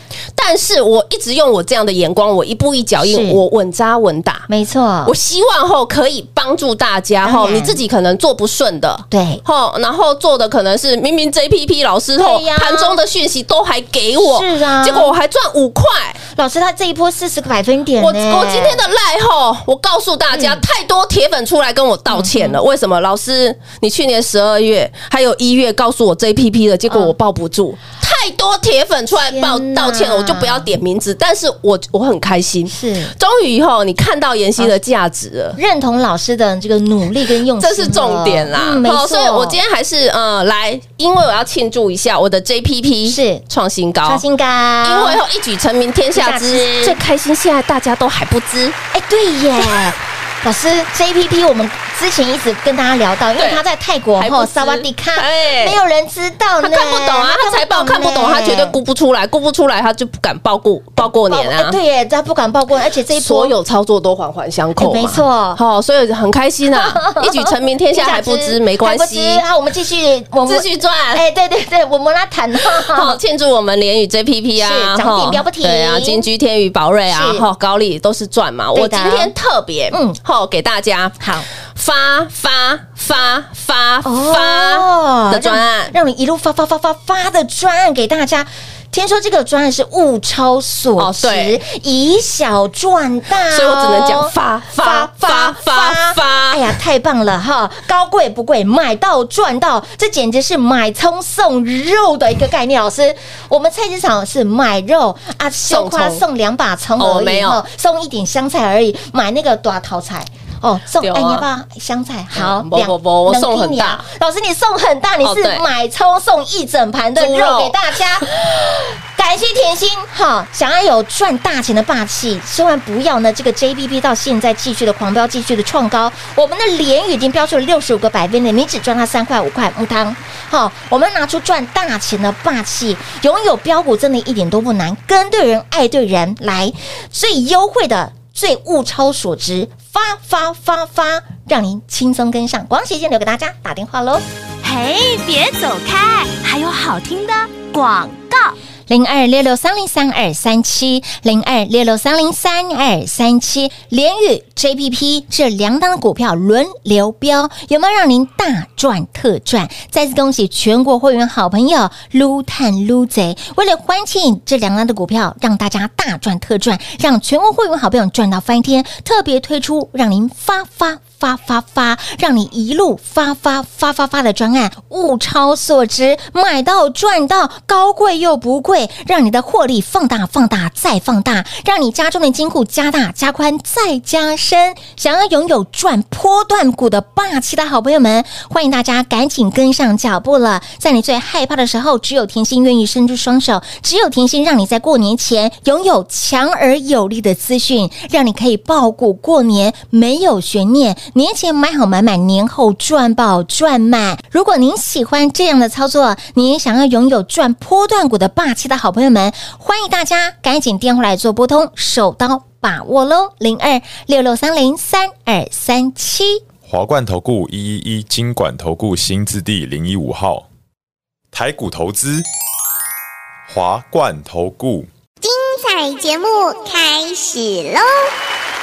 但是我一直用我这样的眼光，我一步一脚印，是我稳扎稳打。没错我，希望后可以帮助大家当后，然你自己可能做不顺的。对，吼，然后做的可能是明明 JPP 老师后对呀盘中的讯息都还给我，是啊结果我还赚五块，老师他这一波四十个百分点我呢我今天的赖吼，我告诉大嗯家，太多铁粉出来跟我道歉了。为什么？老师，你去年十二月还有一月告诉我 JPP 的，结果我抱不住。太多铁粉出来报嗯天哪道歉了，我就不要点名字，但是我我很开心，是终于以后你看到妍希的价值了。认同老师的这个努力跟用心了，这是重点啦，嗯没错，所以我今天还是呃来，因为我要庆祝一下我的 JPP 是创新高，刷新高，因为后一举成名天下天下知知，最开心现在大家都还不知，哎，对耶。老师，JPP 我们之前一直跟大家聊到，因为对他在泰国还不后知萨瓦迪卡，哎没有人知道他呢，看不懂啊，他财报看不懂，呢他绝对估不出来，估不出来他就不敢报过报过报年哎啊。对耶，他不敢报过，而且这一波所有操作都环环相扣嘛，哎没错好，所以很开心 啊，一举成名，天下还不知，没关系还不知，好，我们继续，我们继续赚。哎，对对对，我们来谈 好，哈，庆祝我们联宇 JPP 啊，是涨点吼标不停对啊，金居、天宇、宝瑞啊是，哈，高丽都是赚嘛。对我的今天特别，嗯嗯，好给大家好发发发发哦发的专案，让你一路发发发发发的专案给大家。听说这个专案是物超所值，哦对以小赚大哦、所以我只能讲发发发发发哎呀，太棒了哈！高贵不贵，买到赚到，这简直是买葱送肉的一个概念。老师，我们菜市场是买肉啊，送花葱送两把葱哦而没已，有哈送一点香菜而已，买那个大头菜。哦，送哎、对啊你要不要香菜？好，嗯不两不不我两送很斤呀大老师，你送很大，你哦是对买葱送一整盘的猪肉肉给大家。感谢甜心，好，想要有赚大钱的霸气，千万不要呢。这个 JBP 到现在继续的狂飙，继续的创高，我们的连宇已经飙出了六十五个百分点，你只赚它三块五块木汤。好，我们拿出赚大钱的霸气，拥有标股真的一点都不难，跟对人，爱对人，来最优惠的，最物超所值，发发发发，让您轻松跟上。光时间留给大家打电话喽。嘿，别走开，还有好听的广告。零二六六三零三二三七零二六六三零三二三七，联宇 JPP 这两档股票轮流标，有没有让您大赚特赚？再次恭喜全国会员好朋友撸探撸贼，为了欢庆这两档的股票，让大家大赚特赚，让全国会员好朋友赚到翻天，特别推出让您发发。发发发，让你一路发发发发发的专案，物超所值，买到赚到，高贵又不贵，让你的获利放大放大再放大，让你家中的金库加大加宽再加深。想要拥有赚波段股的霸气的好朋友们，欢迎大家赶紧跟上脚步了。在你最害怕的时候，只有甜心愿意伸出双手，只有甜心让你在过年前拥有强而有力的资讯，让你可以爆股过年，没有悬念，年前买好买满，年后赚爆赚满。如果您喜欢这样的操作，你也想要拥有赚波段股的霸气的好朋友们，欢迎大家赶紧电话来做拨通，手刀把握喽，零二六六三零三二三七。华冠投顾一一一金管投顾新字第零一五号，台股投资，华冠投顾。彩节目开始喽！